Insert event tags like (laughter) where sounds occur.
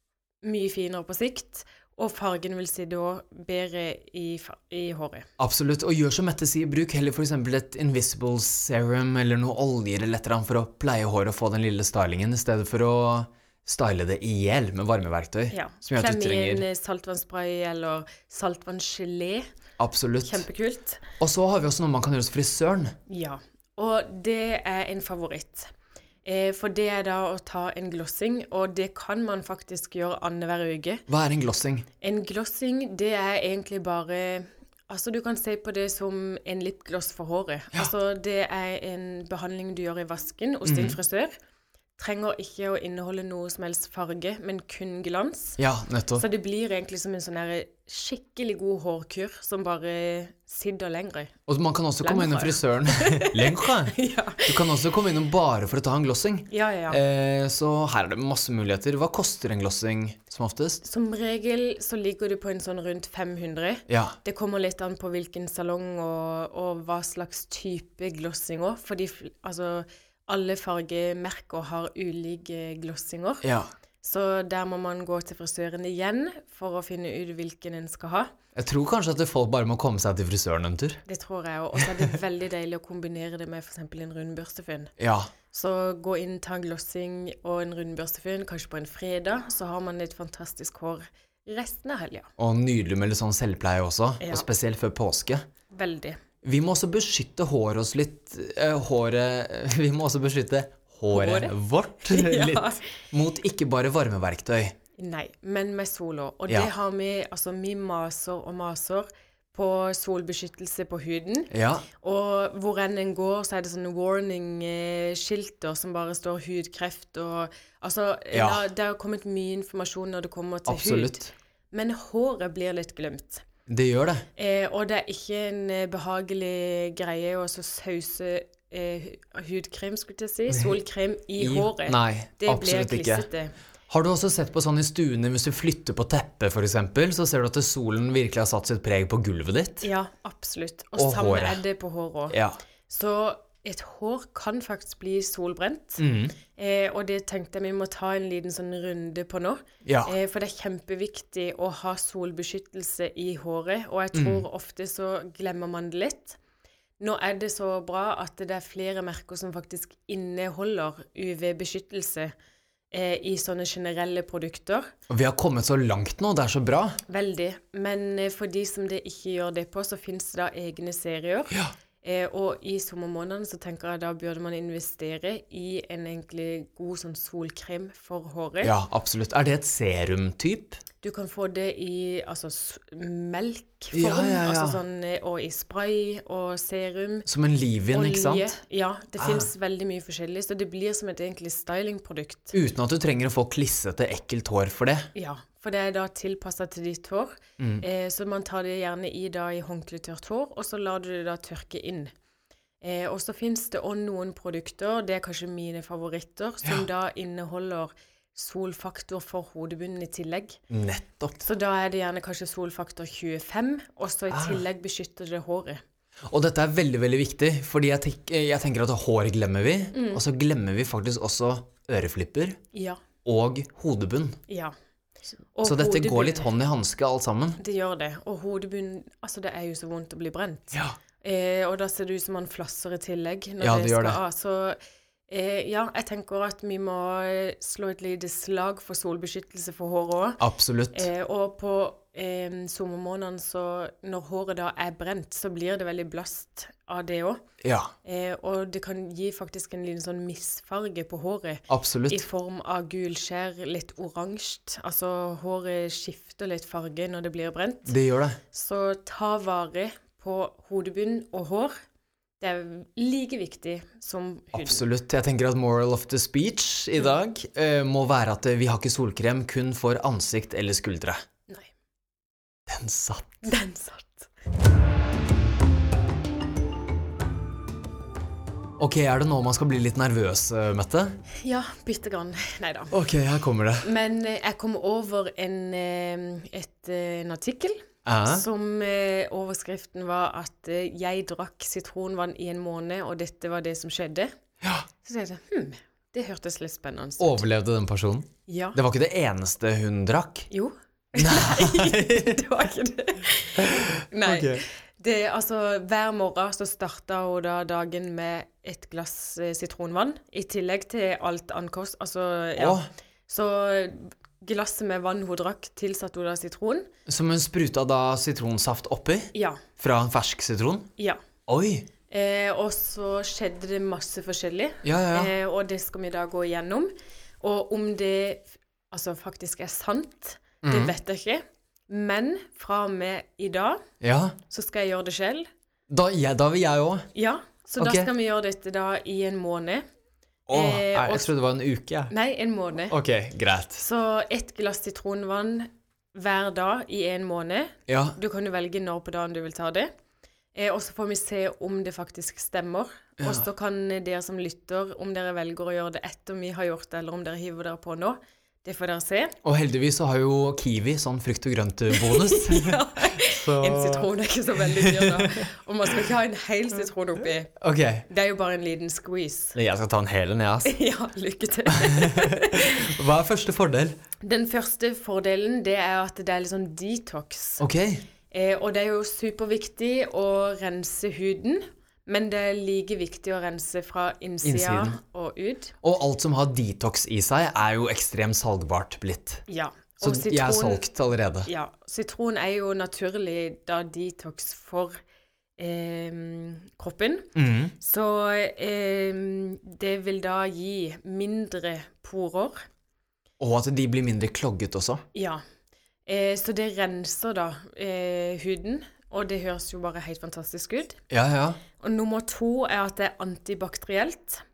mye finere på sikt, og fargen vil si da bedre i, fa- i håret. Absolutt. Og gjør som Mette sier, bruk heller f.eks. et invisible serum eller noe oljer eller et eller annet for å pleie håret og få den lille stylingen, i stedet for å style det i hjel med varmeverktøy. Ja. Som gjør at du Klem i en trenger eh, saltvannsspray eller saltvannsgelé. Absolutt. Kjempekult. Og så har vi også noe man kan gjøre hos frisøren. Ja, og det er en favoritt. Eh, for det er da å ta en glossing, og det kan man faktisk gjøre annenhver uke. Hva er en glossing? En glossing, det er egentlig bare Altså, du kan se på det som en lipgloss for håret. Altså, det er en behandling du gjør i vasken hos din frisør. Trenger ikke å inneholde noe som helst farge, men kun glans. Ja, nettopp. Så det blir egentlig som en sånn her skikkelig god hårkur som bare sitter lengre. Og man kan også komme innom (laughs) frisøren Lengre. Du kan også komme innom bare for å ta en glossing. Ja, ja, ja. Eh, så her er det masse muligheter. Hva koster en glossing som oftest? Som regel så ligger du på en sånn rundt 500. Ja. Det kommer litt an på hvilken salong og, og hva slags type glossinger. Fordi fl- altså, alle fargemerker har ulike glossinger. ja. Så der må man gå til frisøren igjen for å finne ut hvilken en skal ha. Jeg tror kanskje at folk bare må komme seg til frisøren en tur. Det tror jeg òg. Og så er det veldig deilig å kombinere det med f.eks. en rundbørstefønn. Ja. Så gå inn, ta en glossing og en rundbørstefønn, kanskje på en fredag, så har man et fantastisk hår resten av helga. Og nydelig med litt sånn selvpleie også, Ja. og spesielt før påske. Veldig. Vi må også beskytte håret oss litt eh, Håret (laughs) Vi må også beskytte håret, Håret? vårt litt mot ikke bare varmeverktøy. Nei, men med solo. Og Ja. det har vi Altså, vi maser og maser på solbeskyttelse på huden. Ja. Og hvor enn en går, så er det sånne warning-skilter som bare står 'hudkreft' og Altså, Ja. det, det har kommet mye informasjon når det kommer til Absolutt. hud. Men håret blir litt glemt. Det gjør det. Eh, og det er ikke en eh, behagelig greie å så sause eh, hu- hudkrem, skulle jeg si, solkrem i, håret. Nei, det blir absolutt ikke. klissete. Har du også sett på sånn i stuene, hvis du flytter på teppet f.eks., så ser du at solen virkelig har satt sitt preg på gulvet ditt? Ja, absolutt. Og, Og samme håret. er det på håret òg. Ja. Så et hår kan faktisk bli solbrent. Eh, og det tenkte jeg vi må ta en liten sånn runde på nå. Ja. Eh, for det er kjempeviktig å ha solbeskyttelse i håret, og jeg tror ofte så glemmer man det litt. Nå er det så bra at det er flere merker som faktisk inneholder UV-beskyttelse eh, i sånne generelle produkter. Vi har kommet så langt nå, det er så bra. Veldig. Men eh, for de som det ikke gjør det på, så fins det da egne serier. Eh, og i sommermånedene så tenker jeg da burde man investere i en egentlig god sånn solkrem for håret. Ja, absolutt. Er det et serumtyp? Du kan få det i altså s- melkform, Ja, ja, ja. Altså sånn, eh, og i spray og serum. Som en leave-in, ikke sant? Ah. Ja, det fins veldig mye forskjellig, så det blir som et egentlig stylingprodukt. Uten at du trenger å få klissete, ekkelt hår for det. Ja, for det er da tilpassa til ditt hår. Mm. Eh, så man tar det gjerne i da i håndkletørt hår, og så lar du det da tørke inn. Eh, og så fins det òg noen produkter, det er kanskje mine favoritter, som da inneholder solfaktor for hodebunnen i tillegg. Nettopp. Så da er det gjerne kanskje solfaktor 25, og så i Ah. tillegg beskytter det håret. Og dette er veldig, veldig viktig, fordi jeg, tenk, jeg tenker at hår glemmer vi, og så glemmer vi faktisk også øreflipper Ja. og hodebunn. Ja. Og så dette går litt hodebunnen- hånd i hanske, alt sammen. Det gjør det. Og hodebunnen Altså, det er jo så vondt å bli brent. Ja. Eh, og da ser det ut som man flasser i tillegg. Når Ja, det det gjør skal det. av. Så eh, ja, jeg tenker at vi må eh, slå et lite slag for solbeskyttelse for håret òg. Absolutt. Eh, og på eh, sommermånedene, så når håret da er brent, så blir det veldig blast av det òg. Ja, Eh, og det kan gi faktisk en liten sånn misfarge på håret. I absolutt. form av gulskjær, litt oransje. Altså håret skifter litt farge når det blir brent. Det gjør det. Så ta vare på hodebunn og hår. Det er like viktig som huden. Absolutt. Jeg tenker at moral of the speech i dag eh, må være at eh, vi har ikke solkrem kun for ansikt eller skuldre. Nei, Den satt. den satt. Ok, er det nå man skal bli litt nervøs, eh, Mette? Ja, bitte grann. Nei da. Ok, her kommer det. Men eh, jeg kom over en, eh, et, eh, en artikkel Ja. som eh, overskriften var at eh, 'jeg drakk sitronvann i en måned, og dette var det som skjedde'. Ja. Så tenkte jeg hm, det hørtes litt spennende ut. Overlevde den personen? Ja. Det var ikke det eneste hun (laughs) drakk. Jo. (laughs) Nei, det var ikke (laughs) det. Nei. Ok. Det, altså, hver morgen så starta hun da dagen med et glass eh, sitronvann, i tillegg til alt ankost. Altså, ja. Åh. Så glasset med vann hun drakk, tilsatte hun da sitron. Som hun spruta da sitronsaft oppi? Ja. Fra en fersk sitron? Ja. Oi! Eh, og så skjedde det masse forskjellig, Ja, ja, ja. eh, og det skal vi da gå igjennom. Og om det f- altså faktisk er sant, Mhm. det vet jeg ikke. Men fra og med i dag ja. så skal jeg gjøre det selv. Da, ja, da vil jeg òg. Ja, så Ok. da skal vi gjøre dette da i en måned. Åh, jeg, Eh, jeg og- trodde det var en uke, jeg. Nei, en måned. Ok, greit. Så ett glass sitronvann hver dag i en måned. Ja. Du kan jo velge når på dagen du vil ta det. Eh, og så får vi se om det faktisk stemmer. Og så kan dere som lytter, om dere velger å gjøre det etter vi har gjort det, eller om dere hiver dere på nå, det får dere se. Og heldigvis så har jo Kiwi sånn frukt og grønt-bonus. (laughs) Så- En sitron er ikke så veldig dyr, da. Og man skal ikke ha en hel sitron oppi. Ok. Det er jo bare en liten squeeze. (laughs) Jeg skal ta en hel en, jeg, ass. Ja, lykke til. (laughs) Hva er første fordel? Den første fordelen det er at det er litt sånn detox. Ok. Eh, og det er jo superviktig å rense huden, men det er like viktig å rense fra innsida Innsiden. og ut. Og alt som har detox i seg, er jo ekstremt salgbart blitt. Ja. Så Og jeg er sitron- solgt allerede. Ja, sitron er jo naturlig da detox for em, kroppen. Mm. Så em, det vil da gi mindre porer. Og at de blir mindre klogget også. Ja. Eh, så det renser da eh, huden, og det høres jo bare helt fantastisk ut. Ja, ja. Og nummer to er at det er antibakterielt.